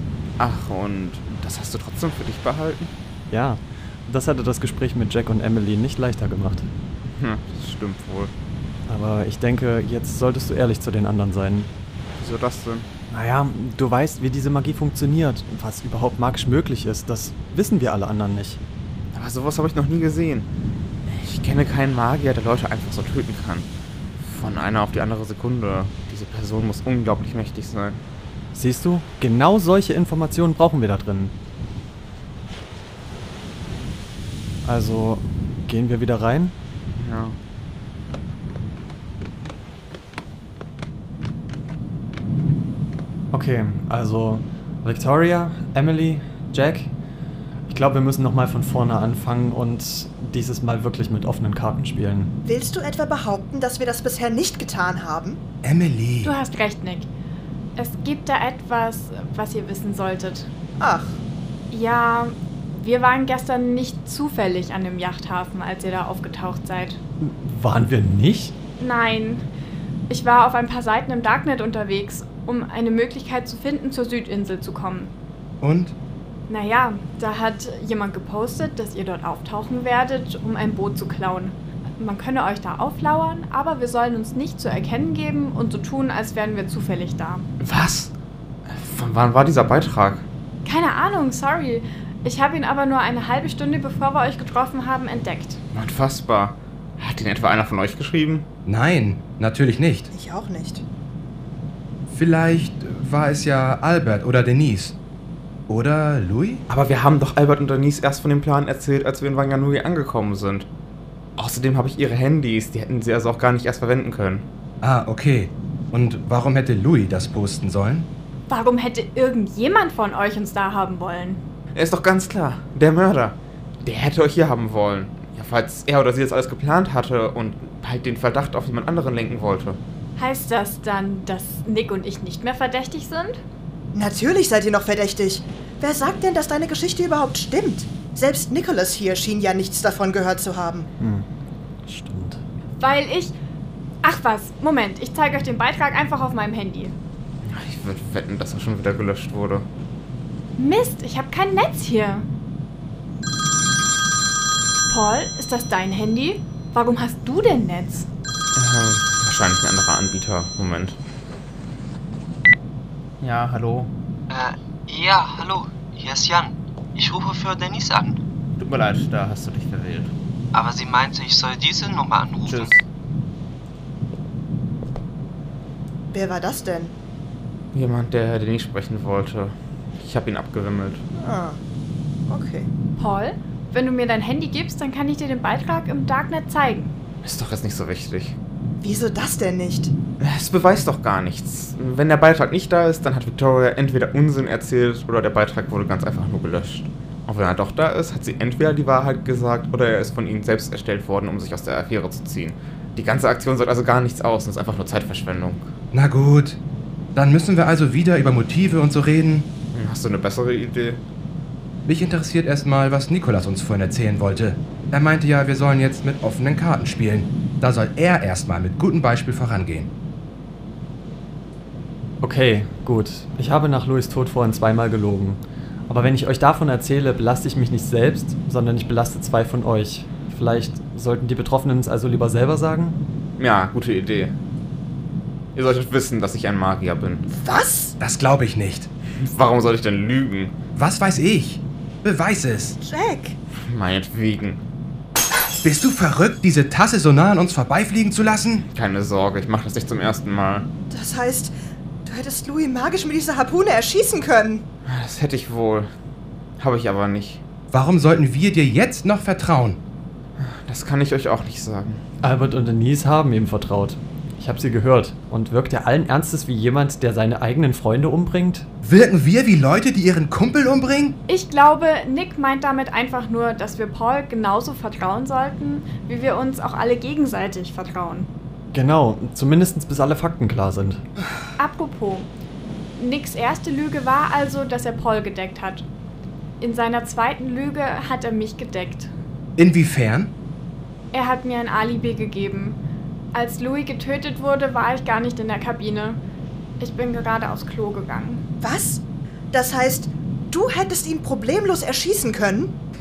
Ach, und das hast du trotzdem für dich behalten? Ja, das hatte das Gespräch mit Jack und Emily nicht leichter gemacht. Hm, das stimmt wohl. Aber ich denke, jetzt solltest du ehrlich zu den anderen sein. Wieso das denn? Naja, du weißt, wie diese Magie funktioniert. Was überhaupt magisch möglich ist, das wissen wir alle anderen nicht. Aber sowas habe ich noch nie gesehen. Ich kenne keinen Magier, der Leute einfach so töten kann. Von einer auf die andere Sekunde. Diese Person muss unglaublich mächtig sein. Siehst du, genau solche Informationen brauchen wir da drin. Also, gehen wir wieder rein? Ja. Okay, also Victoria, Emily, Jack. Ich glaube, wir müssen nochmal von vorne anfangen und dieses Mal wirklich mit offenen Karten spielen. Willst du etwa behaupten, dass wir das bisher nicht getan haben? Emily. Du hast recht, Nick. Es gibt da etwas, was ihr wissen solltet. Ach, Ja, wir waren gestern nicht zufällig an dem Yachthafen, als ihr da aufgetaucht seid. Waren wir nicht? Nein, ich war auf ein paar Seiten im Darknet unterwegs, um eine Möglichkeit zu finden, zur Südinsel zu kommen. Und? Naja, da hat jemand gepostet, dass ihr dort auftauchen werdet, um ein Boot zu klauen. Man könne euch da auflauern, aber wir sollen uns nicht zu erkennen geben und so tun, als wären wir zufällig da. Was? Von wann war dieser Beitrag? Keine Ahnung, sorry. Ich habe ihn aber nur eine halbe Stunde bevor wir euch getroffen haben entdeckt. Unfassbar. Hat den etwa einer von euch geschrieben? Nein, natürlich nicht. ich auch nicht. Vielleicht war es ja Albert oder Denise. Oder Louis? Aber wir haben doch Albert und Denise erst von dem Plan erzählt, als wir in Wanganui angekommen sind. Außerdem habe ich ihre Handys, die hätten sie also auch gar nicht erst verwenden können. Ah, okay. Und warum hätte Louis das posten sollen? Warum hätte irgendjemand von euch uns da haben wollen? Ist doch ganz klar, der Mörder. Der hätte euch hier haben wollen. Ja, falls er oder sie das alles geplant hatte und halt den Verdacht auf jemand anderen lenken wollte. Heißt das dann, dass Nick und ich nicht mehr verdächtig sind? Natürlich seid ihr noch verdächtig. Wer sagt denn, dass deine Geschichte überhaupt stimmt? Selbst Nicholas hier schien ja nichts davon gehört zu haben. Stimmt. Weil ich. Ach was, Moment, ich zeige euch den Beitrag einfach auf meinem Handy. Ach, Ich würde wetten, dass er schon wieder gelöscht wurde. Mist, ich habe kein Netz hier. Paul, ist das dein Handy? Warum hast du denn Netz? Ähm, wahrscheinlich ein anderer Anbieter. Moment. oh. Ja, hallo. Äh, ja, hallo, hier ist Jan. Ich rufe für Denise an, Tut mir leid, da hast du dich verwählt. aber sie meinte, ich soll diese Nummer anrufen. Tschüss. Wer war das denn? Jemand, der den ich sprechen wollte. Ich habe ihn abgewimmelt. Ah, okay. Paul, wenn du mir dein Handy gibst, dann kann ich dir den Beitrag im Darknet zeigen. Ist doch jetzt nicht so wichtig. Wieso das denn nicht? Es beweist doch gar nichts. Wenn der Beitrag nicht da ist, dann hat Victoria entweder Unsinn erzählt oder der Beitrag wurde ganz einfach nur gelöscht. Und wenn er doch da ist, hat sie entweder die Wahrheit gesagt oder er ist von ihnen selbst erstellt worden, um sich aus der Affäre zu ziehen. Die ganze Aktion sagt also gar nichts aus und ist einfach nur Zeitverschwendung. Na gut, dann müssen wir also wieder über Motive und so reden. Hm, Hast du eine bessere Idee? Mich interessiert erstmal, was Nikolas uns vorhin erzählen wollte. Er meinte ja, wir sollen jetzt mit offenen Karten spielen. Da soll er erstmal mit gutem Beispiel vorangehen. Okay, gut. Ich habe nach Louis Tod vorhin zweimal gelogen. Aber wenn ich euch davon erzähle, belaste ich mich nicht selbst, sondern ich belaste zwei von euch. Vielleicht sollten die Betroffenen es also lieber selber sagen? Ja, gute Idee. Ihr solltet wissen, dass ich ein Magier bin. Was? Das glaube ich nicht. Warum soll ich denn lügen? Was weiß ich? Beweis es. Jack! Meinetwegen. Bist du verrückt, diese Tasse so nah an uns vorbeifliegen zu lassen? Keine Sorge, ich mache das nicht zum ersten Mal. Das heißt, du hättest Louis magisch mit dieser Harpune erschießen können. Das hätte ich wohl. Habe ich aber nicht. Warum sollten wir dir jetzt noch vertrauen? Das kann ich euch auch nicht sagen. Albert und Denise haben ihm vertraut. Ich habe sie gehört. Und wirkt er allen Ernstes wie jemand, der seine eigenen Freunde umbringt? Wirken wir wie Leute, die ihren Kumpel umbringen? Ich glaube, Nick meint damit einfach nur, dass wir Paul genauso vertrauen sollten, wie wir uns auch alle gegenseitig vertrauen. Genau, zumindest bis alle Fakten klar sind. Apropos, Nicks erste Lüge war also, dass er Paul gedeckt hat. In seiner zweiten Lüge hat er mich gedeckt. Inwiefern? Er hat mir ein Alibi gegeben. Als Louis getötet wurde, war ich gar nicht in der Kabine. Ich bin gerade aufs Klo gegangen. Was? Das heißt, du hättest ihn problemlos erschießen können?